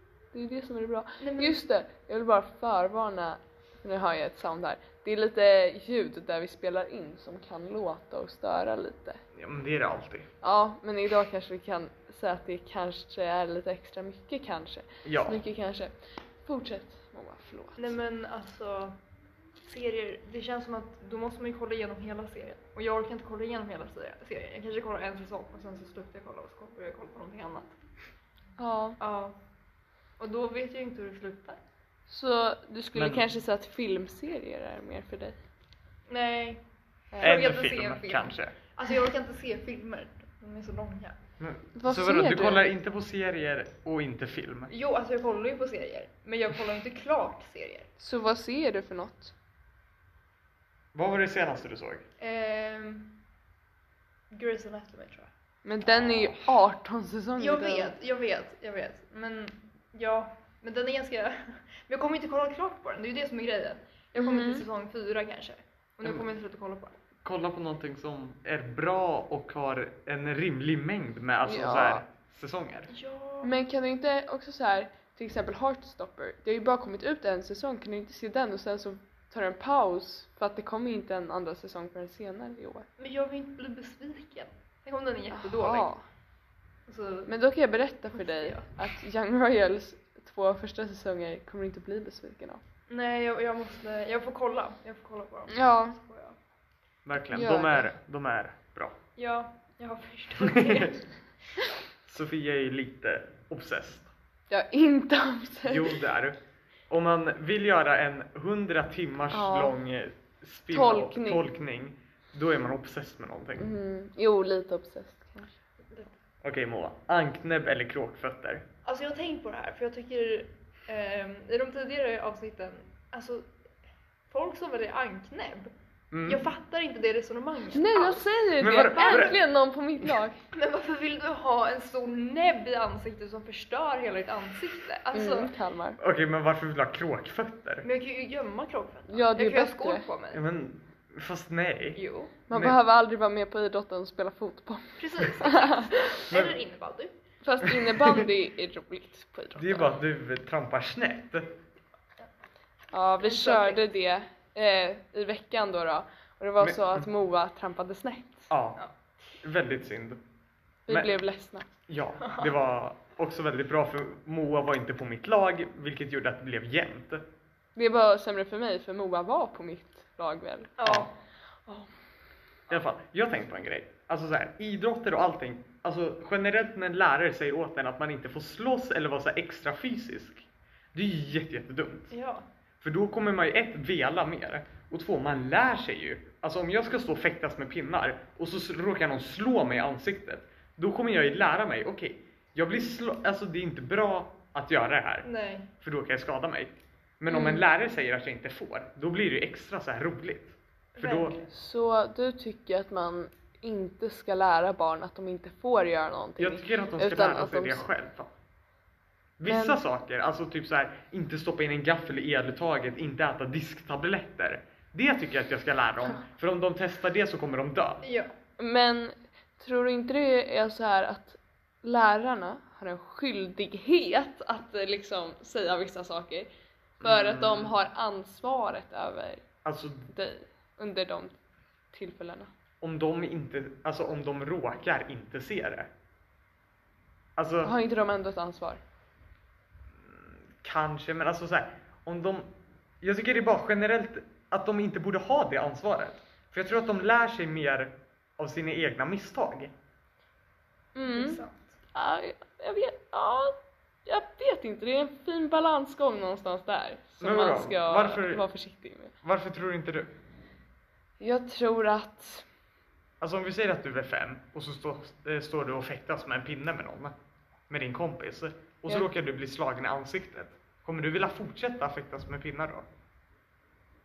Det är ju det som är det bra. Nej, men- Just det, jag vill bara förvarna. Nu har jag ett sound här. Det är lite ljud där vi spelar in som kan låta och störa lite. Ja men det är det alltid. Ja, men idag kanske vi kan säga att det kanske är lite extra mycket kanske. Ja. Mycket kanske. Fortsätt Moa, förlåt. Nej men alltså, serier, det känns som att då måste man ju kolla igenom hela serien. Och jag orkar inte kolla igenom hela se- serien. Jag kanske kollar en säsong och sen så slutar jag kolla och så börjar jag kolla på någonting annat. Ja, Ja. Och då vet jag ju inte hur det slutar. så du skulle Men- kanske säga att filmserier är mer för dig? Nej. Eh, Äh. Jag En vill se film, en film. kanske. Alltså jag orkar inte se filmer. De är så långa. Men, Vad så vadå, ser du du? kollar inte på serier och inte film? Jo, alltså jag kollar ju på serier. Men jag kollar ju inte klart serier. Så vad ser du för något? Vad var det senaste du såg? Ehm... Grey's Anatomy tror jag. Men den är ju 18 säsonger typ. Jag lång. vet, jag vet, jag vet. Men ja, men den är ganska... Men jag kommer inte kolla klart på den, det är ju det som är grejen. Jag kommer Mhm. till säsong fyra kanske. Och nu Mm. kommer jag sluta kolla på den. Kolla på någonting som är bra och har en rimlig mängd med alltså, Ja. så här, säsonger. Ja. Men kan du inte också så här, till exempel Heartstopper, det har ju bara kommit ut en säsong, kan du inte se den och sen så tar du en paus för att det kommer ju inte en andra säsong förrän senare i år? Men jag vill inte bli besviken. Tänk om den är jättedålig. Alltså, Jaha. Så, Men då kan jag berätta för Får dig se. att Young Royals två första säsonger kommer du inte bli besviken av. nej, jag, jag måste... Jag får kolla. Jag får kolla på dem. Ja, Så får jag- Verkligen, Gör de det. är, de är bra. Ja, jag har förstått det. Sofia är ju lite obsessed. jag är inte obsessed. Jo det är du. Om man vill göra en 100 timmars Ja. lång eh, spin- Tolkning. tolkning, då är man obsessed med någonting. Mm, jo, lite obsessed kanske. Okej Moa, anknäbb eller kråkfötter? Alltså jag har tänkt på det här för jag tycker ehm, i de tidigare avsnitten, alltså folk som väljer anknäbb, Mm. jag fattar inte det resonemanget Nej, jag alls. säger Men det! vadå, vadå? Äntligen någon på mitt lag! Men varför vill du ha en stor näbb i ansiktet som förstör hela ditt ansikte? Alltså, Mm, Kalmar. Okej men varför vill du Mm. ha kråkfötter? men jag kan ju gömma kroppen. Ja, det är jag kan ju ha bättre. skor på mig. Ja, men fast nej. Jo, Man Men- behöver aldrig vara med på idrotten och spela fotboll. precis. Men- Eller innebandy. Fast innebandy är roligt på idrotten. Det är ju bara att du trampar snett. Ja, vi Jag tror körde det eh, i veckan då, då. Och det var Men- så att Moa trampade snett. Ja, väldigt synd. Vi Men- blev ledsna. Ja, det var också väldigt bra för Moa var inte på mitt lag, vilket gjorde att det blev jämnt. Det var sämre för mig för Moa var på mitt lag väl? Ja. I alla fall, jag har tänkt på en grej. Alltså så här, idrotter och allting. Alltså generellt när en lärare säger åt en att man inte får slåss eller vara så här extra fysisk. Det är ju jätte, jättedumt. Ja. För då kommer man ju ett, vela mer. Och två, man lär sig ju. Alltså om jag ska stå och fäktas med pinnar och så s- råkar någon slå mig i ansiktet. Då kommer jag ju lära mig, okej, jag blir slå... Alltså det är inte bra att göra det här. Nej. För då kan jag skada mig. Men om Mm. en lärare säger att jag inte får, då blir det ju extra så här roligt. För då, Verkligen. Så du tycker att man inte ska lära barn att de inte får göra någonting? jag tycker att de ska Utan lära att sig de- det själva. Vissa Men- saker, alltså typ så här, inte stoppa in en gaffel i eluttaget, inte äta disktabletter. Det tycker jag att jag ska lära dem. För om de testar det så kommer de dö. Ja. Men tror du inte det är så här att lärarna har en skyldighet att eh, liksom säga vissa saker? För att de Mm. har ansvaret över Alltså dig under de tillfällena. om de inte, alltså om de råkar inte se det. Alltså, Har inte de ändå ett ansvar? kanske, men alltså så här, om de, jag tycker det är bara generellt att de inte borde ha det ansvaret. För jag tror att de lär sig mer av sina egna misstag. Det är Mm. sant. Ja, jag vet, ja, jag vet inte, det är en fin balansgång någonstans där som Men vadå? man ska Varför- vara försiktig med. Varför tror inte du? Jag tror att, Alltså om vi säger att du är fem och så står, eh, står du och fäktas med en pinne med någon, med din kompis, och så Ja. råkar du bli slagen i ansiktet. Kommer du vilja fortsätta fäktas med pinnar då?